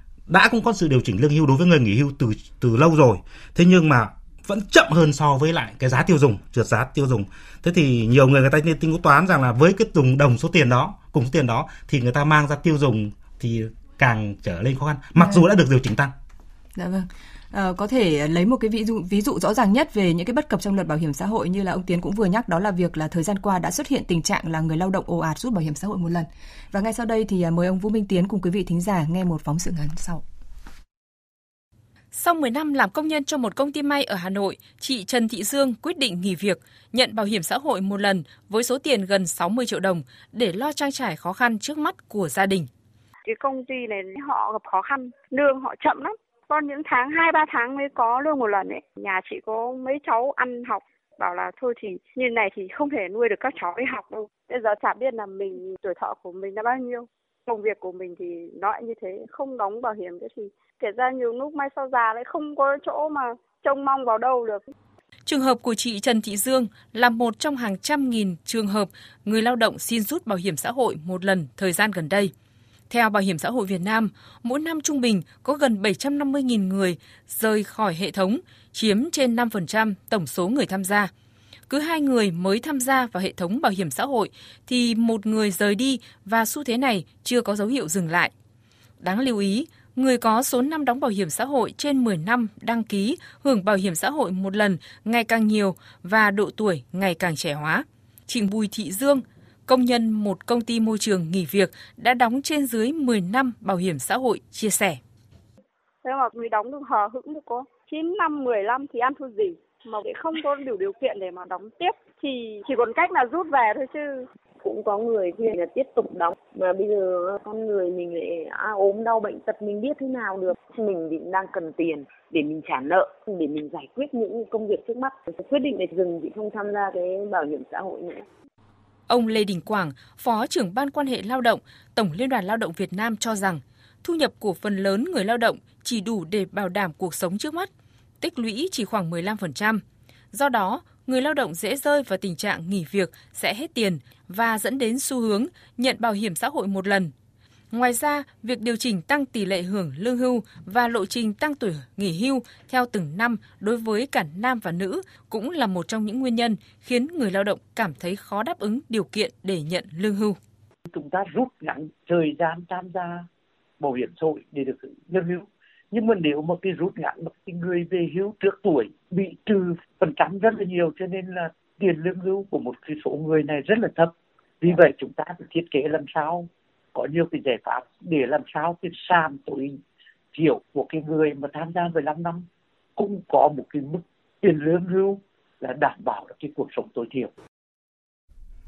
đã cũng có sự điều chỉnh lương hưu đối với người nghỉ hưu từ từ lâu rồi. Thế nhưng mà vẫn chậm hơn so với lại cái giá tiêu dùng trượt giá tiêu dùng. Thế thì nhiều người người ta nên tính toán rằng là với cái dùng đồng số tiền đó cùng số tiền đó thì người ta mang ra tiêu dùng thì càng trở lên khó khăn mặc dù đã được điều chỉnh tăng. Dạ vâng uh, có thể lấy một cái ví dụ ví dụ rõ ràng nhất về những cái bất cập trong luật bảo hiểm xã hội như là ông Tiến cũng vừa nhắc đó là việc là thời gian qua đã xuất hiện tình trạng là người lao động ồ ạt rút bảo hiểm xã hội một lần. Và ngay sau đây thì mời ông Vũ Minh Tiến cùng quý vị thính giả nghe một phóng sự ngắn sau. Sau 10 năm làm công nhân cho một công ty may ở Hà Nội, chị Trần Thị Dương quyết định nghỉ việc, nhận bảo hiểm xã hội một lần với số tiền gần 60 triệu đồng để lo trang trải khó khăn trước mắt của gia đình. Cái công ty này họ gặp khó khăn, lương họ chậm lắm con những tháng 2-3 tháng mới có lương một lần ấy. Nhà chị có mấy cháu ăn học, bảo là thôi thì như này thì không thể nuôi được các cháu đi học đâu. Bây giờ chả biết là mình tuổi thọ của mình là bao nhiêu công việc của mình thì nó lại như thế không đóng bảo hiểm thế thì kể ra nhiều lúc mai sau già lại không có chỗ mà trông mong vào đâu được Trường hợp của chị Trần Thị Dương là một trong hàng trăm nghìn trường hợp người lao động xin rút bảo hiểm xã hội một lần thời gian gần đây. Theo Bảo hiểm xã hội Việt Nam, mỗi năm trung bình có gần 750.000 người rời khỏi hệ thống, chiếm trên 5% tổng số người tham gia cứ hai người mới tham gia vào hệ thống bảo hiểm xã hội thì một người rời đi và xu thế này chưa có dấu hiệu dừng lại. Đáng lưu ý, người có số năm đóng bảo hiểm xã hội trên 10 năm đăng ký hưởng bảo hiểm xã hội một lần ngày càng nhiều và độ tuổi ngày càng trẻ hóa. Chị Bùi Thị Dương, công nhân một công ty môi trường nghỉ việc đã đóng trên dưới 10 năm bảo hiểm xã hội chia sẻ. Nếu mà mình đóng được hờ hững được có 9 năm, 10 năm thì ăn thua gì? Mà để không có đủ điều kiện để mà đóng tiếp thì chỉ còn cách là rút về thôi chứ. Cũng có người khuyên là tiếp tục đóng. Mà bây giờ con người mình lại à, ốm đau bệnh tật mình biết thế nào được. Mình thì đang cần tiền để mình trả nợ để mình giải quyết những công việc trước mắt. Quyết định để dừng chị không tham gia cái bảo hiểm xã hội nữa Ông Lê Đình Quảng, Phó trưởng Ban quan hệ lao động, Tổng Liên đoàn Lao động Việt Nam cho rằng thu nhập của phần lớn người lao động chỉ đủ để bảo đảm cuộc sống trước mắt tích lũy chỉ khoảng 15%. Do đó, người lao động dễ rơi vào tình trạng nghỉ việc sẽ hết tiền và dẫn đến xu hướng nhận bảo hiểm xã hội một lần. Ngoài ra, việc điều chỉnh tăng tỷ lệ hưởng lương hưu và lộ trình tăng tuổi nghỉ hưu theo từng năm đối với cả nam và nữ cũng là một trong những nguyên nhân khiến người lao động cảm thấy khó đáp ứng điều kiện để nhận lương hưu. Chúng ta rút ngắn thời gian tham gia bảo hiểm xã hội để được lương hưu nhưng mà nếu mà cái rút ngắn một cái người về hưu trước tuổi bị trừ phần trăm rất là nhiều cho nên là tiền lương hưu của một số người này rất là thấp vì vậy chúng ta phải thiết kế làm sao có nhiều cái giải pháp để làm sao cái sàn tối thiểu của cái người mà tham gia 15 năm cũng có một cái mức tiền lương hưu là đảm bảo được cái cuộc sống tối thiểu